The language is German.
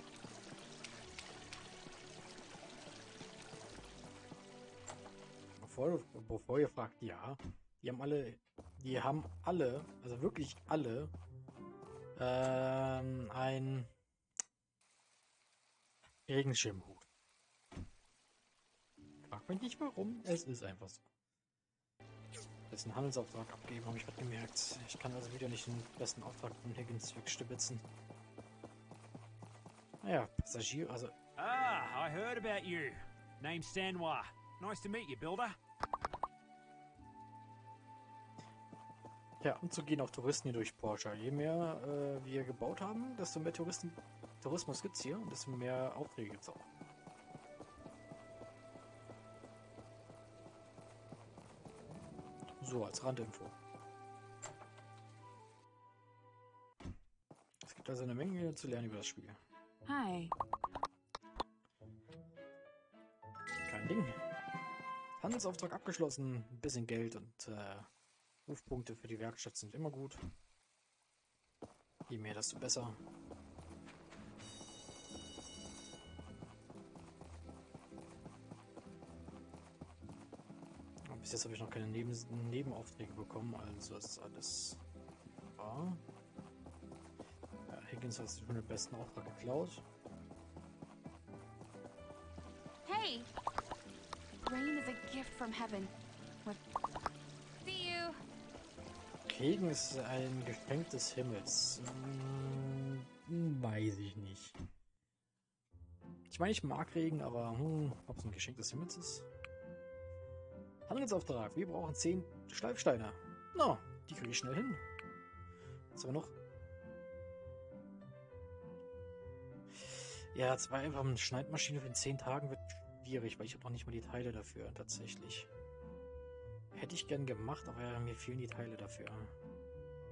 Bevor, bevor ihr fragt, ja, die haben alle, die haben alle, also wirklich alle, ähm, ein Regenschirmhut. Frag mich nicht warum, es ist einfach so. Das ist ein Handelsauftrag abgeben, habe ich gerade gemerkt. Ich kann also wieder nicht den besten Auftrag von Higgins wegstibitzen. Naja, Passagier, also Ah, I heard about you. Name's Sanwa. Nice to meet you, Builder. Ja, umzugehen auf Touristen hier durch Porsche. Je mehr äh, wir gebaut haben, desto mehr Touristen, Tourismus gibt es hier und desto mehr Aufträge gibt es auch. So, als Randinfo. Es gibt also eine Menge zu lernen über das Spiel. Hi. Kein Ding. Handelsauftrag abgeschlossen. Ein bisschen Geld und äh, Rufpunkte für die Werkstatt sind immer gut. Je mehr, desto besser. Aber Bis jetzt habe ich noch keine Neben Nebenaufträge bekommen, also ist alles wahr. Ja, Higgins hat schon den besten Auftrag geklaut. Hey! Rain is a gift from heaven. Regen ist ein Geschenk des Himmels. Hm, weiß ich nicht. Ich meine, ich mag Regen, aber hm, ob es ein Geschenk des Himmels ist? Handelsauftrag. Wir brauchen 10 Schleifsteine. Na, die kriege ich schnell hin. Was haben wir noch? Ja, zwei einfach eine Schneidmaschine für in 10 Tagen wird schwierig, weil ich habe noch nicht mal die Teile dafür, tatsächlich. Hätte ich gern gemacht, aber mir fehlen die Teile dafür.